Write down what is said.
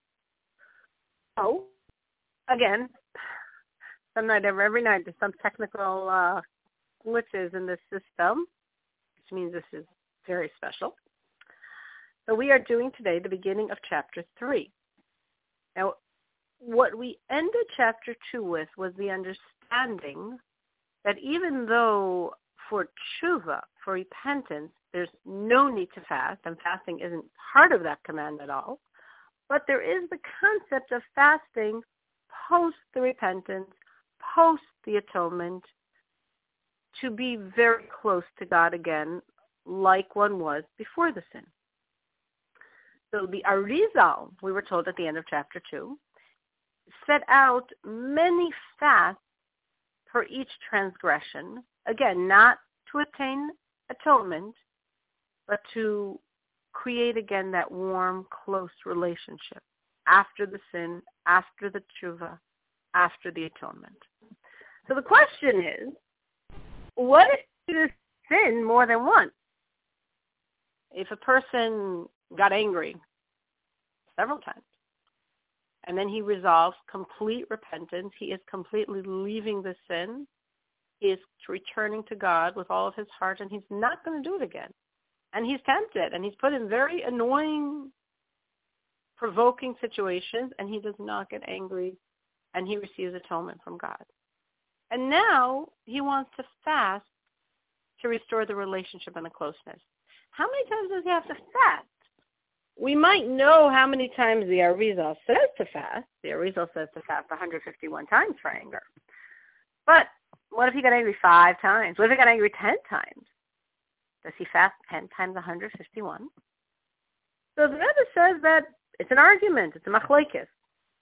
Oh, again, some night every night there's some technical uh, glitches in the system, which means this is very special. So we are doing today the beginning of chapter 3. Now, what we ended chapter 2 with was the understanding that even though for tshuva, for repentance, there's no need to fast, and fasting isn't part of that command at all, but there is the concept of fasting post the repentance, post the atonement, to be very close to God again, like one was before the sin. So the Arizal, we were told at the end of chapter 2, set out many fasts for each transgression. Again, not to attain atonement, but to create again that warm, close relationship after the sin, after the tshuva, after the atonement. So the question is, what if you sin more than once? If a person got angry several times, and then he resolves complete repentance, he is completely leaving the sin, he is returning to God with all of his heart, and he's not going to do it again. And he's tempted, and he's put in very annoying, provoking situations, and he does not get angry, and he receives atonement from God. And now he wants to fast to restore the relationship and the closeness. How many times does he have to fast? We might know how many times the Arizal says to fast. The Arizal says to fast 151 times for anger. But what if he got angry five times? What if he got angry 10 times? Does he fast 10 times 151? So the Rebbe says that it's an argument. It's a machlekes.